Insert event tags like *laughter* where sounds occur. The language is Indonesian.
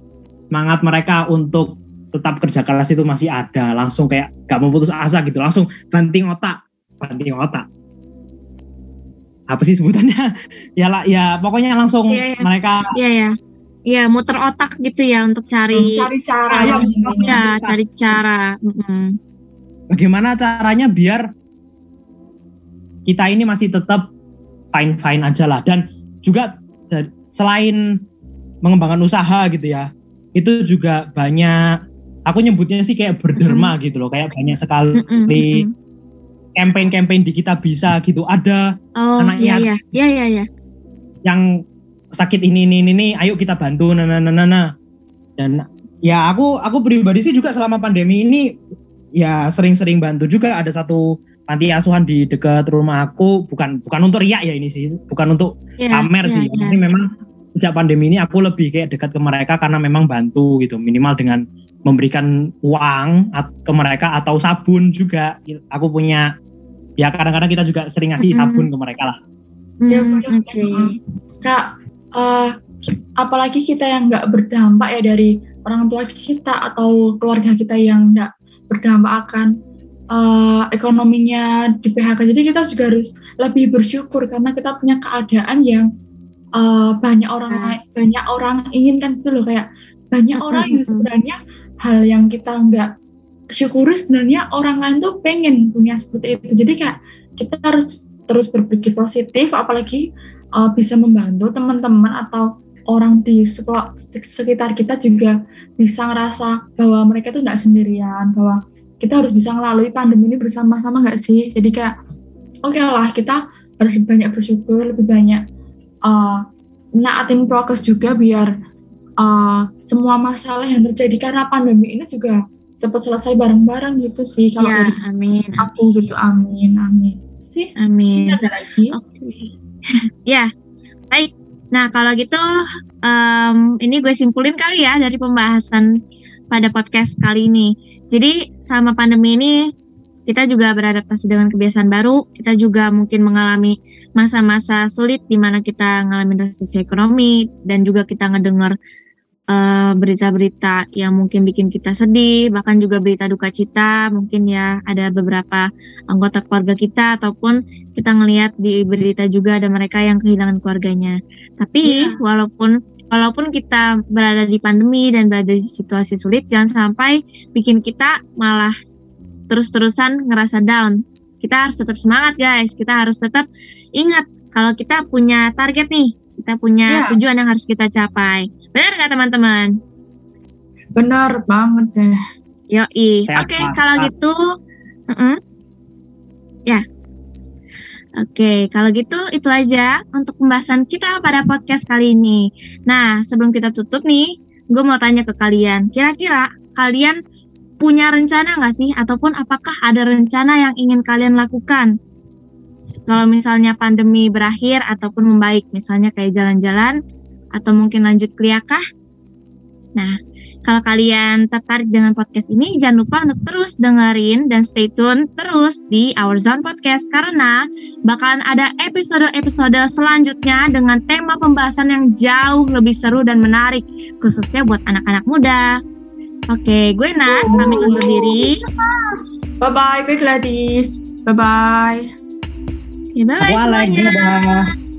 semangat mereka untuk tetap kerja keras itu masih ada. Langsung kayak gak mau putus asa gitu. Langsung banting otak. Banting otak. Apa sih sebutannya? *laughs* Ya lah ya pokoknya langsung Iya, iya. mereka iya ya iya muter otak gitu ya untuk cari Cari cara. Ayo, ya cari cara. bagaimana caranya biar kita ini masih tetap fine fine aja lah. Dan juga da- selain mengembangkan usaha gitu ya itu juga banyak aku nyebutnya sih kayak berderma gitu loh. Kayak banyak sekali Mm-mm, mm-mm. campaign-campaign di kita bisa gitu. Ada oh anak iya iya. iya iya iya. Yang sakit ini ini ini, ini ayo kita bantu nah nah nah, nah. dan Ya aku aku pribadi sih juga selama pandemi ini ya sering-sering bantu juga ada satu panti asuhan di dekat rumah aku bukan bukan untuk riak ya ini sih bukan untuk Iya, pamer iya, sih iya. ini memang sejak pandemi ini aku lebih kayak dekat ke mereka karena memang bantu gitu minimal dengan memberikan uang ke mereka atau sabun juga aku punya ya kadang-kadang kita juga sering ngasih Mm-mm. sabun ke mereka lah Ya, Hmm, benar. Oke. Kak, eh, apalagi kita yang nggak berdampak ya dari orang tua kita atau keluarga kita yang nggak berdampak akan eh, ekonominya di PHK. Jadi kita juga harus lebih bersyukur karena kita punya keadaan yang eh, banyak orang Nah. banyak orang inginkan itu loh kayak banyak orang yang sebenarnya hal yang kita nggak syukuri sebenarnya orang lain tuh pengen punya seperti itu. Jadi kayak kita harus terus berpikir positif apalagi uh, bisa membantu teman-teman atau orang di sekitar kita juga bisa ngerasa bahwa mereka tuh nggak sendirian bahwa kita harus bisa melalui pandemi ini bersama-sama nggak sih jadi kayak oke lah kita harus lebih banyak bersyukur lebih banyak uh, naatin prokes juga biar uh, semua masalah yang terjadi karena pandemi ini juga cepat selesai bareng-bareng gitu sih kalau Ya, amin. aku gitu amin amin sih Amin. ini ada lagi Oke. *laughs* ya. Nah, kalau gitu em, ini gue simpulin kali ya dari pembahasan pada podcast kali ini. Jadi, selama pandemi ini kita juga beradaptasi dengan kebiasaan baru. Kita juga mungkin mengalami masa-masa sulit di mana kita ngalamin resesi ekonomi dan juga kita ngedenger eh, berita-berita yang mungkin bikin kita sedih, bahkan juga berita duka cita. Mungkin ya ada beberapa anggota keluarga kita ataupun kita ngelihat di berita juga ada mereka yang kehilangan keluarganya. Tapi Iya. walaupun walaupun kita berada di pandemi dan berada di situasi sulit, jangan sampai bikin kita malah terus-terusan ngerasa down. Kita harus tetap semangat guys. Kita harus tetap ingat kalau kita punya target nih, kita punya Iya. tujuan yang harus kita capai. Benar nggak teman-teman? benar banget deh Yoi. Sehat, Oke, sehat. kalau gitu, mm-mm. ya. Oke, kalau gitu itu aja untuk pembahasan kita pada podcast kali ini. Nah, sebelum kita tutup nih, gue mau tanya ke kalian, kira-kira kalian punya rencana nggak sih, ataupun apakah ada rencana yang ingin kalian lakukan? Kalau misalnya pandemi berakhir ataupun membaik, misalnya kayak jalan-jalan, atau mungkin lanjut kuliah kah? Nah, kalau kalian tertarik dengan podcast ini, jangan lupa untuk terus dengerin dan stay tune terus di Our Zone Podcast karena bakalan ada episode-episode selanjutnya dengan tema pembahasan yang jauh lebih seru dan menarik, khususnya buat anak-anak muda. Oke, gue Nat, pamit undur diri. bye bye gue Gladys bye bye Ya, bye-bye semuanya.